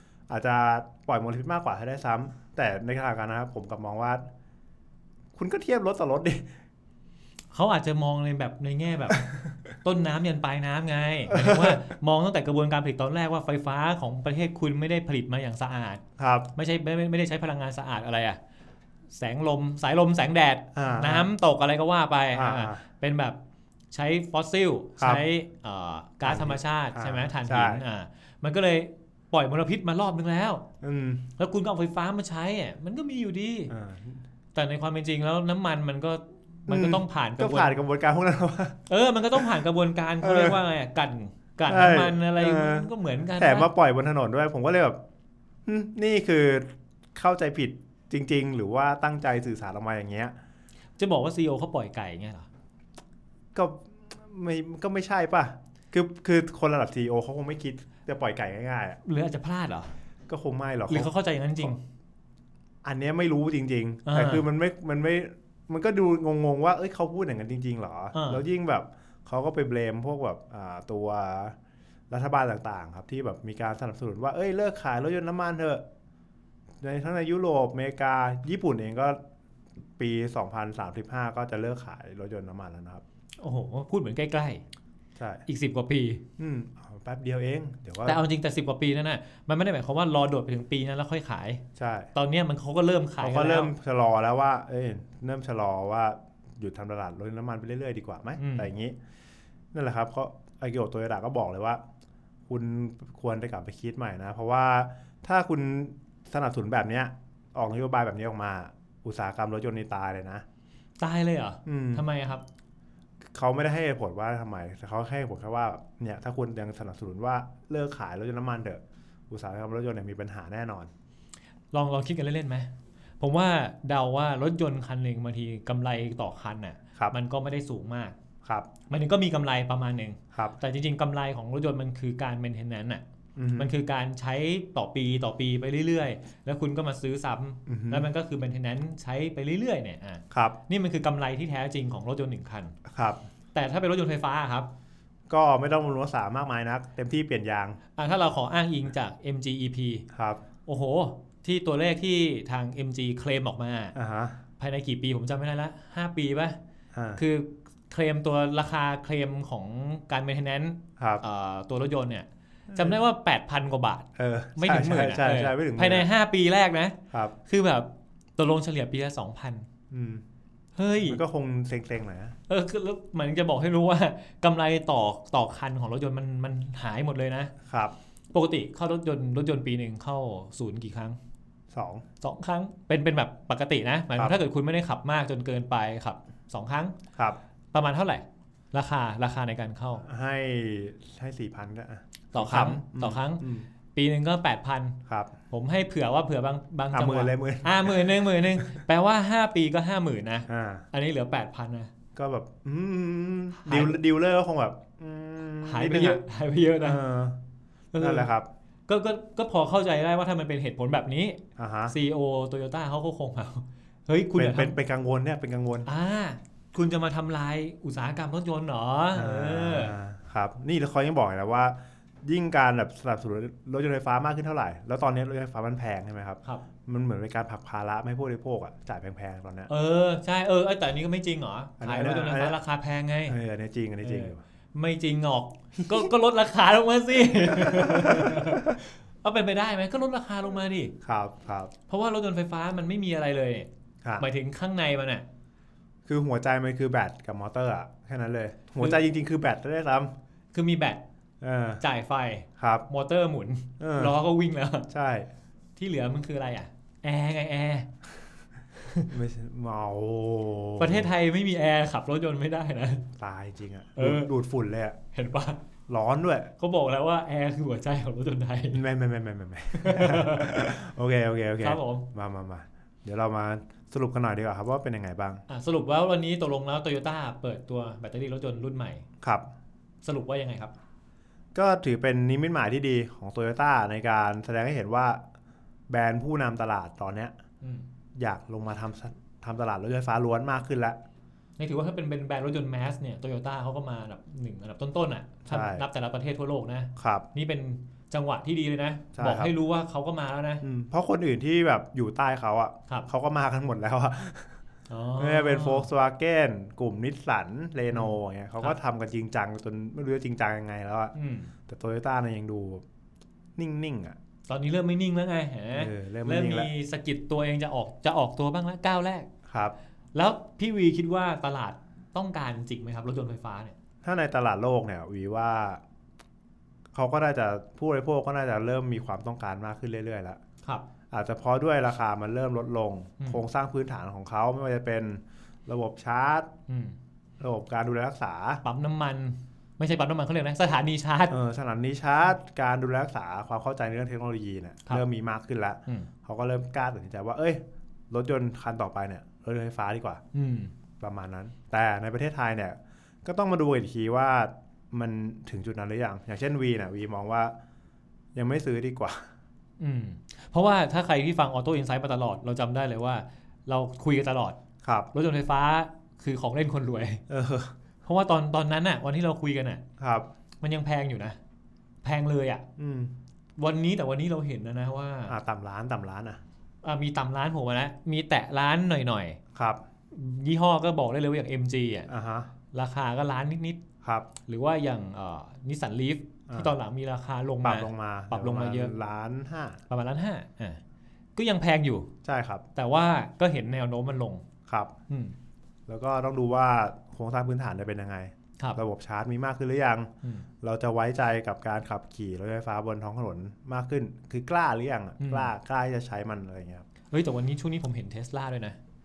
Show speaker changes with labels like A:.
A: อาจจะปล่อยมลพิษมากกว่าให้ได้ซ้ำแต่ในทางการนะครับผมกลับมองว่า คุณก็เทียบรถต่อรถดิ
B: เขาอาจจะมองในแบบในแง่แบบ ต้นน้ำยันปลายน้ำไงหมายถึงว่ามองตั้งแต่กระบวนการผลิตตอนแรกว่าไฟฟ้าของประเทศคุณไม่ได้ผลิตมาอย่างสะอาด
A: ครับ
B: ไม่ใช่ไมไม่ไม่ได้ใช้พลังงานสะอาดอะไรอะแสงลมสายลมแสงแดด
A: อ่า
B: น้ำตกอะไรก็ว่าไป
A: อ่า
B: อ่าเป็นแบบใช้ฟอสซิล
A: ครับ
B: ใช้เอ่อก๊าซธรรมชาติ
A: อ่า
B: ใช่ไหมถ่าน
A: ใช่
B: หินอ่ามันก็เลยปล่อยมลพิษมารอบนึงแล้ว
A: อืม
B: แล้วคุณก็เอาไฟฟ้ามาใช้อะมันก็มีอยู่ดี
A: อ่า
B: แต่ในความเป็นจริงแล้วน้ำมันมันก็มันก็
A: อืม
B: ต้องผ่านก
A: ก็
B: ระบวน
A: ผ่านกระบวนการพวกนั้นมา
B: เออมันก็ต้องผ่านกระบวนการเขา
A: เออ
B: เรียกว่าไงอะกลันกลัน
A: ใช่
B: น้ำมันอะไร
A: เออ
B: มันก็เหมือนกัน
A: แถมมา
B: นะ
A: ปล่อยบนถนนด้วยผมก็เลยแบบหึนี่คือเข้าใจผิดจริง ๆ หรือว่าตั้งใจสื่อสารออกมาอย่างเงี้ย
B: จะบอกว่าซีอเขาปล่อยไก่เงี้ยเหรอ
A: ก็ไม่ก็ไม่ใช่ป่ะ คือคือคนระดับซีโอเขาคงไม่คิดจะปล่อยไก่ง่ายๆอะ
B: หรืออาจจะพลาดเหรอ
A: ก็คงไม่หรอก
B: หรือเขาเข้าใจอย่างนั้นจริง
A: อันเนี้ยไม่รู้จริง ๆ แต่
B: อ่า
A: คือมันไม่มันไม่มันก็ดูงงๆว่าเอ้ยเขาพูดอย่างนั้นจริง ๆ หรอ
B: อ่า
A: แล้วยิ่งแบบเขาก็ไปเบลมพวกแบบอ่าตัวรัฐบาลต่างๆ ครับที่แบบมีการสนับสนุนว่าเอ้ยเลิกขายรถยนต์น้ำมันเถอะ ในทั้งในยุโรปอเมริกา ญี่ปุ่นเองก็ปี 2035 ก็จะเลิกขายรถยนต์น้ำมันแล้วนะครับ
B: โอ้โหพูดเหมือนใกล้
A: ใช่
B: ๆ อีก 10 กว่าปี
A: อืมเอาแป๊บเดียวเองเดี๋ยวก็
B: แต่เอาจริงแต่ 10 กว่าปีนั่นน่ะมันไม่ได้หมายความว่ารอโดดไปถึงปีนั้นแล้วค่อยขาย
A: ใช่
B: ตอนเนี้ยมันเขาก็เริ่มขาย
A: เขา
B: น
A: ก็
B: แล้ว
A: เริ่มชะลอแล้วว่า เอ้ยเริ่มชะลอว่าหยุดทำตลาดรถยนต์น้ำมันไปเรื่อยๆดีกว่าไหม
B: อืม
A: อะไรอย่างนี้ นั่นแหละครับเขาไอเกียวโตโยดะก็บอกเลยว่า คุณควรจะกลับไปคิดใหม่นะ เพราะว่าถ้าคุณสนับสนุนแบบเนี้ยออกนโยบายแบบนี้ออกมา อุตสาหกรรมรถยนต์นี่ตายเลยนะ
B: ตายเลยเหรอ
A: อืม
B: ทำไมอะครับ
A: เขาไม่ได้ให้เหตุผลว่าทำไมแต่เขาให้เหตุผลแค่ว่าแบบเนี่ยถ้าคุณยังสนับสนุนว่าเลิกขายรถยนต์น้ำมันเถอะอุตสาหกรรมรถยนต์เนี่ยมีปัญหาแน่นอน
B: ลองลองคิดกันเล่นๆไหมผมว่าเดาว่ารถยนต์คันหนึ่งบางทีกำไรต่อคันน่ะ
A: ครับ
B: มันก็ไม่ได้สูงมาก
A: ครับ
B: มันก็มีกำไรประมาณหนึ่ง
A: ครับ
B: แต่จริงๆกำไรของรถยนต์มันคือการเมนเทนแนนซ์น่ะ
A: อือฮึ
B: มันคือการใช้ต่อปีต่อปีไปเรื่อยๆ แล้วคุณก็มาซื้อซ้ำ
A: อือฮึ
B: แล้วมันก็คือเมนเทนแนนซ์ใช้ไปเรื่อยๆเนี่ยอ่ะ
A: ครับ
B: นี่มันคือกำไรที่แท้จริงของรถยนต์หนึ่งคัน
A: ครับ
B: แต่ถ้าเป็นรถยนต์ไฟฟ้าครับ
A: ก็ไม่ต้องบำรุงรักษามากมายนัก เต็มที่เปลี่ยนยาง
B: อ่ะถ้าเราขออ้างอิงจาก MGEP
A: ครับ
B: โอ้โห ที่ตัวเลขที่ทาง MG เคลมออกมา
A: อ่าฮะ
B: ภายในกี่ปีผมจำไม่ได้ละ5 ปีป่ะ
A: อ่า
B: คือเคลมตัวราคาเคลมของการ maintenance
A: ครับ
B: เอ่อตัวรถยนต์เนี่ยจำได้ว่า 8,000 กว่าบาท
A: เออ
B: ไม่ถึงหมื่นอะ
A: ใช่ใช่
B: เอ
A: ใช่
B: อ
A: ไม่ถึงหมื่
B: ภายใน 5 ปีแรกนะ
A: ครับ
B: คือแบบตกลงเฉลี่ยปีละ 2,000
A: อืม
B: เฮ้ย
A: มันก็คงเซ็งๆหน่อยนะ
B: เออคือแล้วมันจะบอกให้รู้ว่ากำไรต่อต่อคันของรถยนต์มันมันหายหมดเลยนะ
A: ครับ
B: ปกติเข้ารถยนต์รถยนต์ปีหนึ่งเข้าศูนย์กี่ครั้ง
A: สอง
B: สองครั้งเป็นเป็นแบบปกตินะหมายถึ
A: ครับ
B: งถ้าเกิดคุณไม่ได้ขับมากจนเกินไปขับสองครั้ง
A: ครับ
B: ประมาณเท่าไหร่ ราคาราคาในการเข้า
A: ให้ให้สี่พันก็อ่ะ
B: ต่อครั้ง
A: ม
B: ต่อครั้ง
A: อืม
B: ปีหนึ่งก็แปดพัน
A: ครับ
B: ผมให้เผื่อว่าเผื่อบางบาง
A: อ่ะ
B: จั
A: ห
B: งห
A: มื่
B: วะ
A: นเลยหมื่น
B: อ่าหมื่นหนึ่งหมื่นหนึ่งแปลว่าห้าปีก็ห้าหมื่นนะ
A: อ่า
B: อันนี้เหลือแปดพันนะ
A: ก็แบบอืม
B: หา
A: ดิ
B: ย
A: วดิวเลอร์ก็คงแบบอืม
B: หาย
A: นิด
B: ไป
A: นึง
B: เยอะหายไปเยอะ
A: เอ
B: นะ
A: อ
B: เออ
A: นั่นแหละครับ
B: ก็ก็ก็พอเข้าใจได้ว่าถ้ามันเป็นเหตุผลแบบนี้
A: อ่าฮะ
B: CEO Toyota เขาก็คงแบบเฮ้ยคุณ
A: เป็น
B: อย่า
A: เป็น
B: ทำ
A: เป็นกังวลเนี่ยเป็นกังวล
B: อ่าคุณจะมาทำลายอุตสาหกรรมรถยนต์เหรอเออ
A: ครับ นี่แล้วเขายังบอกอีกนะว่า ยิ่งการแบบสนับสนุนรถยนต์ไฟฟ้ามากขึ้นเท่าไหร่ แล้วตอนนี้รถยนต์ไฟฟ้ามันแพงใช่ไหมครับ
B: ครับ
A: มันเหมือนเป็นการผลักภาระไม่ผู้บริโภคอะจ่ายแพงๆตอนเนี้ย
B: เออใช่เออเอ้ยแต่อันนี้ก็ไม่จริงเหรอ
A: อันนี้
B: ขายรถยนต์ไฟ
A: อันนี้
B: ฟ้าราคาแพงไง
A: เอออันนี้จริงอันนี้จริง
B: เอออ
A: ยู่
B: ไม่จริงหรอก ก็ก็ลดราคาลงมาสิ เอาเป็นไปได้ไหมก็ลดราคาลงมาดิ
A: ครับครับ
B: เพราะว่ารถยนต์ไฟฟ้ามันไม่มีอะไรเลยเนี่ย
A: ค่ะ
B: หมายถึงข้างในมันอ่ะ
A: คือหัวใจมันคือแบตกับมอเตอร์อะแค่นั้นเลย หัวใจจริงๆคือแบตได้ซ้
B: คือมีแบต
A: ำเออ
B: จ่ายไฟ
A: ครับ
B: มอเตอร์หมุน
A: เออ
B: ล้อก็วิ่งแล้ว
A: ใช่
B: ที่เหลือมันคืออะไรอ่ะแอร์ไงแอร์
A: ไม่ใช่เมา
B: ประเทศไทยไม่มีแอร์ขับรถยนต์ไม่ได้นะ
A: ตายจริงอะ
B: เออ
A: ดูดฝุ่นเลยอะ
B: เห็นปะ
A: ร้อนด้วย
B: เขาบอกแล้วว่าแอร์คือหัวใจของรถยนต์ไทย
A: ไม่ไม่ไม่ไม่ไม่ไม่ โอเคโอเคโอเค
B: ครับผม
A: มามามาเดี๋ยวเรามาสรุปกันหน่อยดีกว่าครับว่าเป็นยังไงบ้าง
B: อ่ะสรุปว่าวันนี้ตกลงแล้วโตโยต้าเปิดตัวแบตเตอรี่รถยนต์รุ่นใหม่
A: ครับ
B: สรุปว่ายังไงครับ
A: ก็ถือเป็นนิมิตหมายที่ดีของโตโยต้าในการแสดงให้เห็นว่าแบรนด์ผู้นำตลาดตอนเนี้ย
B: อืม
A: อยากลงมาทำทำตลาดรถยนต์ไฟฟ้าล้วนมากขึ้นแล้ว
B: ในถือว่าถ้าเป็นแบรนด์รถยนต์แมสเนี่ยโตโยต้าเขาก็มาอันดับหนึ่งอันดับต้นๆอ่ะถ้า
A: ใช่
B: นับแต่ละประเทศทั่วโลกนะ
A: ครับ
B: นี่เป็นจังหวะที่ดีเลยนะ
A: ใช่
B: บอก
A: ครับ
B: ให้รู้ว่าเขาก็มาแล้วนะ
A: อืมเพราะคนอื่นที่แบบอยู่ใต้เขาอ่ะ
B: ครับ
A: เขาก็มากันหมดแล้วอะ
B: อ๋อ
A: ไม่ว่าจะเป็นโฟล์ s วาเกนกลุ่มนิสสันเรโนอย่างเงี้ยเขาก็
B: ครับ
A: ทำกันจริงจังจนไม่รู้จะจริงจังยังไงแล้วอะ
B: อืม
A: แต่โตโยต้าเนี่ยยังดูนิ่งๆอ่ะ
B: ตอนนี้เริ่มไม่นิ่งแล้วไงเห็นไหม
A: เออเริ่ม
B: เริ่ม
A: นิ่งๆแล้ว
B: มีสะกิดตัวเองจะออกจะออกตัวบ้างแล้วก้าวแรก
A: ครับ
B: แล้วพี่วีคิดว่าตลาดต้องการจริงไหมครับ รถยนต์ไฟฟ้าเนี่ย
A: ถ้าในตลาดโลกเนี่ยวีว่าเขาก็น่าจะผู้บริโภคก็น่าจะเริ่มมีความต้องการมากขึ้นเรื่อยๆแล้ว
B: ครับ
A: อาจจะเพราะด้วยราคามันเริ่มลดลง
B: อืม
A: โครงสร้างพื้นฐานของเขาไม่ว่าจะเป็นระบบชาร์จ
B: อืม
A: ระบบการดูแลรักษา
B: ปั๊มน้ำมัน ไม่ใช่ปั๊มน้ำมันเขาเรียกนะสถานีชาร์จ
A: เออสถานีชาร์จ การดูแลรักษาความเข้าใจในเรื่องเทคโนโลยีเนี่ย
B: ครับ
A: เริ่มมีมากขึ้นแล้ว
B: อืม
A: เขาก็เริ่มกล้าตัดสินใจว่าเอ้ยรถยนต์คันต่อไปเนี่ยรถยนต์ไฟฟ้าดีกว่า
B: อืม
A: ประมาณนั้น แต่ในประเทศไทยเนี่ย ก็ต้องมาดูอีกทีว่ามันถึงจุดนั้นหรือยัง อย่างเช่นวีเนี่ยวีมองว่ายังไม่ซื้อดีกว่า
B: อืมเพราะว่าถ้าใครที่ฟังออโต้อินไซต์มาตลอดเราจำได้เลยว่า เราคุยกันตลอด
A: ครับ
B: รถยนต์ไฟฟ้าคือของเล่นคนรวย
A: เออ
B: เพราะว่าตอนตอนนั้นน่ะวันที่เราคุยกันน่ะ
A: ครับ
B: มันยังแพงอยู่นะ แพงเลยอ่ะ
A: อืม
B: วันนี้แต่วันนี้เราเห็นนะนะว่า
A: อ่าต่ำร้านต่ำร้านอ่ะ
B: อ่ะมีต่ำร้านผมมาแล้วมีแตะร้านหน่อย
A: ครับ
B: ๆ ยี่ห้อก็บอกได้เลยว่าอย่าง MG อ่ะ
A: อ่าฮะ
B: ราคาก็ร้านนิด
A: ครับ
B: ๆ หรือว่าอย่างนิสสันลีฟ
A: อ่า
B: ที่ตอนหลังมีราคาลง
A: ปรั
B: มา
A: บลงมา
B: ปรับลงมาเยอะ
A: ล้านห้า
B: ประมาณล้านห้าอ่ะก็ยังแพงอยู่
A: ใช่ครับ
B: แต่ว่าก็เห็นแนวโน้มมันลง
A: ครับ
B: อืม
A: แล้วก็ต้องดูว่าโครงสร้างพื้นฐานจะเป็นยังไง
B: ครับ
A: ระบบชาร์จมีมากขึ้นหรือยัง
B: อืม
A: เราจะไว้ใจกับการขับขี่รถไฟฟ้าบนท้องถนนมากขึ้น คือกล้าหรือยังอะ
B: อืม
A: กล้ากล้าที่จะใช้มันอะไรอย่างเงี้ยครับ
B: เฮ้ยแต่วันนี้ช่วงนี้ผมเห็นเทสลาด้วยนะ